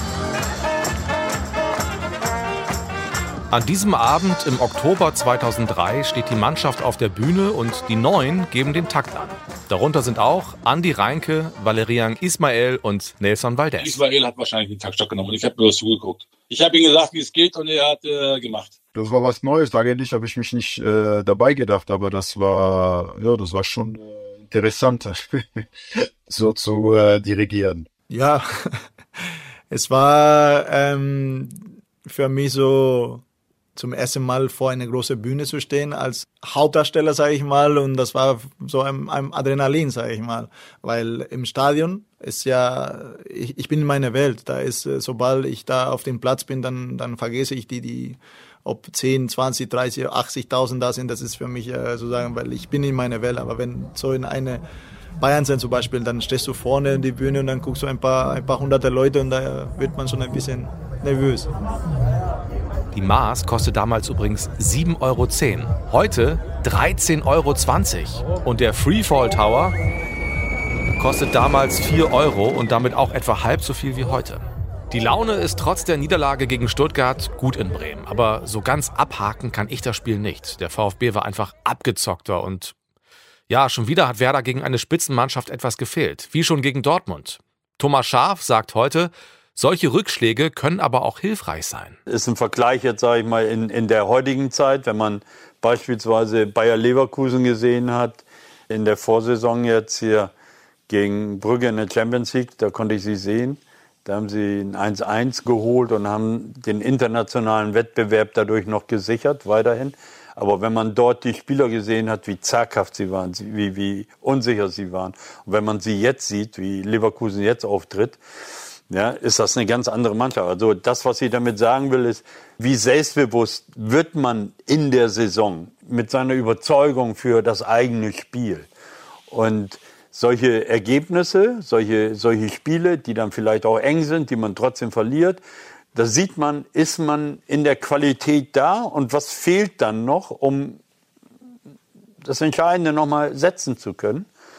An diesem Abend im Oktober 2003 steht die Mannschaft auf der Bühne und die Neuen geben den Takt an. Darunter sind auch Andi Reinke, Valerian Ismael und Nelson Valdez. Israel hat wahrscheinlich den Taktstock genommen und ich habe bloß zugeguckt. Ich habe ihm gesagt, wie es geht und er hat äh, gemacht. Das war was Neues. Eigentlich habe ich mich nicht äh, dabei gedacht, aber das war, ja, das war schon äh, interessant, so zu äh, dirigieren. Ja, es war ähm, für mich so zum ersten Mal vor einer großen Bühne zu stehen als Hauptdarsteller, sage ich mal, und das war so ein, ein Adrenalin, sage ich mal, weil im Stadion ist ja, ich, ich bin in meiner Welt, da ist, äh, sobald ich da auf dem Platz bin, dann, dann vergesse ich die, die, ob 10, 20, 30, 80.000 da sind, das ist für mich äh, sozusagen, weil ich bin in meiner Welt, aber wenn so in eine Bayern sind zum Beispiel, dann stehst du vorne in die Bühne und dann guckst du ein paar, ein paar hunderte Leute und da wird man schon ein bisschen nervös. Die Maß kostet damals übrigens 7,10 Euro. Heute 13,20 Euro. Und der Freefall Tower kostet damals 4 Euro und damit auch etwa halb so viel wie heute. Die Laune ist trotz der Niederlage gegen Stuttgart gut in Bremen. Aber so ganz abhaken kann ich das Spiel nicht. Der VfB war einfach abgezockter und ja, schon wieder hat Werder gegen eine Spitzenmannschaft etwas gefehlt. Wie schon gegen Dortmund. Thomas Schaaf sagt heute, solche Rückschläge können aber auch hilfreich sein. Ist ein Vergleich jetzt, sage ich mal, in, in der heutigen Zeit, wenn man beispielsweise Bayer Leverkusen gesehen hat, in der Vorsaison jetzt hier gegen Brügge in der Champions League, da konnte ich sie sehen. Da haben sie ein 1-1 geholt und haben den internationalen Wettbewerb dadurch noch gesichert, weiterhin. Aber wenn man dort die Spieler gesehen hat, wie zaghaft sie waren, wie, wie unsicher sie waren, und wenn man sie jetzt sieht, wie Leverkusen jetzt auftritt, ja, ist das eine ganz andere Mannschaft. Also das, was ich damit sagen will, ist, wie selbstbewusst wird man in der Saison mit seiner Überzeugung für das eigene Spiel. Und solche Ergebnisse, solche, solche Spiele, die dann vielleicht auch eng sind, die man trotzdem verliert, da sieht man, ist man in der Qualität da und was fehlt dann noch, um das Entscheidende nochmal setzen zu können,